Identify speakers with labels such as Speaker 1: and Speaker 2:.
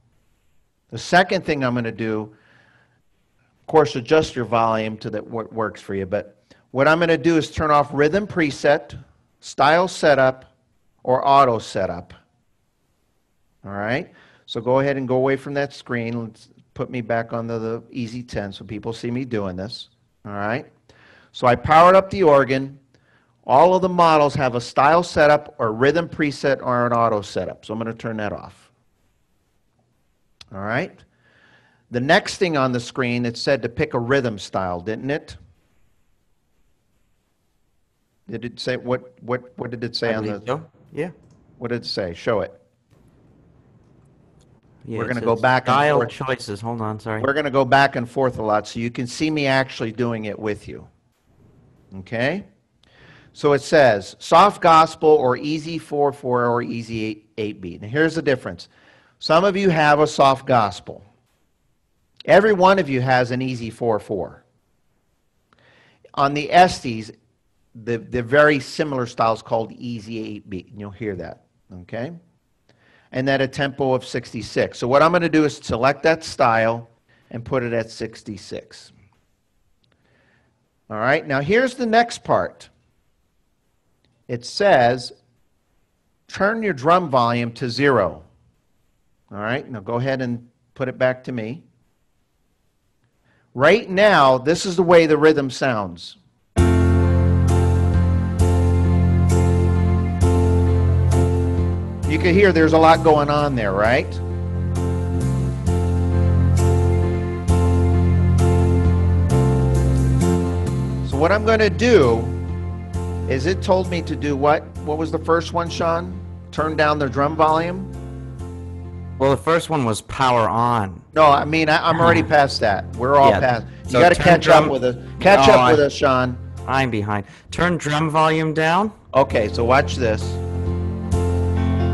Speaker 1: The second thing I'm going to do of course, adjust your volume to that what works for you. But what I'm going to do is turn off rhythm preset, style setup, or auto setup. All right? So go ahead and go away from that screen. Let's put me back on the, the EZ 10 so people see me doing this. All right? So I powered up the organ. All of the models have a style setup or rhythm preset or an auto setup. So I'm going to turn that off. All right? The next thing on the screen, it said to pick a rhythm style, didn't it? It did it say, what, what, what did it say
Speaker 2: I
Speaker 1: on the,
Speaker 2: so. Yeah.
Speaker 1: what did it say? Show it.
Speaker 2: yeah
Speaker 1: We're gonna go
Speaker 2: says
Speaker 1: back and
Speaker 2: Style
Speaker 1: forth.
Speaker 2: choices. Hold on, sorry.
Speaker 1: We're going to go back and forth a lot so you can see me actually doing it with you. Okay? So it says soft gospel or easy 4 4 or easy 8 beat. Now here's the difference. Some of you have a soft gospel. Every one of you has an easy 4 4. On the Esteys, the, the very similar styles called easy 8 beat. And you'll hear that, okay? And that a tempo of 66. So what I'm going to do is select that style and put it at 66. All right, now here's the next part. It says, turn your drum volume to zero. All right, now go ahead and put it back to me. Right now, this is the way the rhythm sounds. You can hear there's a lot going on there, right? So what I'm going to do is it told me to do what? What was the first one, Sean? Turn down the drum volume?
Speaker 2: Well, the first one was power on.
Speaker 1: No, I mean I, I'm already past that. We're all
Speaker 2: Yeah,
Speaker 1: past. You
Speaker 2: so
Speaker 1: got to catch up with us. Catch
Speaker 2: No,
Speaker 1: up with
Speaker 2: I-
Speaker 1: us, Sean.
Speaker 2: I'm behind. Turn drum volume down.
Speaker 1: Okay, so watch this.